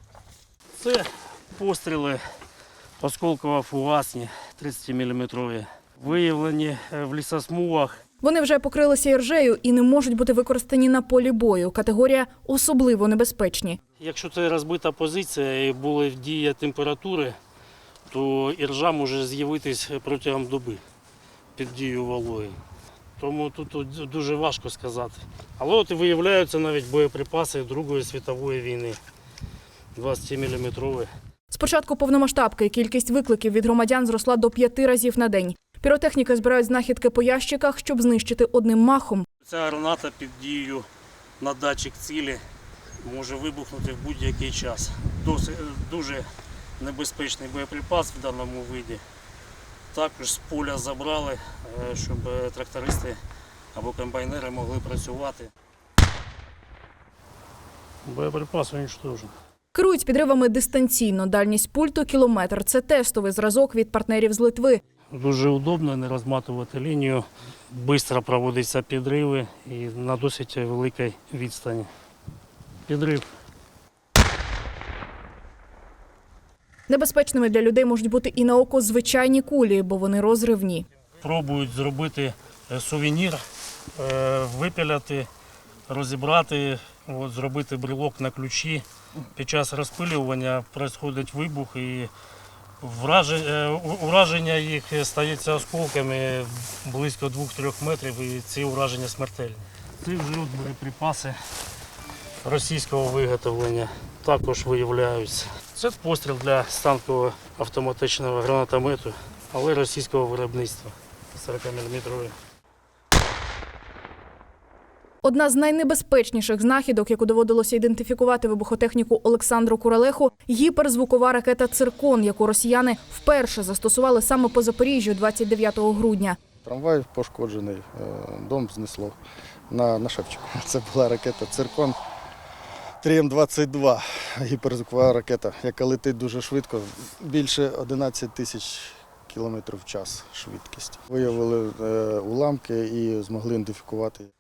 Це постріли осколково-фугасні 30-мм. Виявлені е, в лісосмугах. Вони вже покрилися іржею і не можуть бути використані на полі бою. Категорія особливо небезпечні. Якщо це розбита позиція і була дія температури, то іржа може з'явитись протягом доби під дією вологи. Тому тут дуже важко сказати. Але от і виявляються навіть боєприпаси Другої світової війни 20-мм. З початку повномасштабки кількість викликів від громадян зросла до п'яти разів на день. Піротехніки збирають знахідки по ящиках, щоб знищити одним махом. Ця граната під дією на датчик цілі може вибухнути в будь-який час. Досить, дуже небезпечний боєприпас в даному виді. Також з поля забрали, е, щоб трактористи або комбайнери могли працювати. Боєприпас уничтожен. Керують підривами дистанційно. Дальність пульту кілометр. Це тестовий зразок від партнерів з Литви. Дуже удобно не розматувати лінію, швидко проводяться підриви і на досить великій відстані. Підрив Небезпечними для людей можуть бути і на око звичайні кулі, бо вони розривні. пробують зробити е, сувенір, е, випіляти, розібрати, от, зробити брелок на ключі. Під час розпилювання відбувається вибух і е, ураження їх стається осколками близько 2-3 метрів і ці ураження смертельні. Це вже боєприпаси російського виготовлення також виявляються. Це постріл для станкового автоматичного гранатомету, але російського виробництва 40-мм. Одна з найнебезпечніших знахідок, яку доводилося ідентифікувати вибухотехніку Олександру Куралеху, гіперзвукова ракета Циркон, яку росіяни вперше застосували саме по Запоріжжю 29 грудня. Трамвай пошкоджений, е, дом знесло на, на Шевчику. Це була ракета Циркон 3М-22, гіперзвукова ракета, яка летить дуже швидко, більше 11 тисяч кілометрів в час швидкість. Виявили е, уламки і змогли ідентифікувати.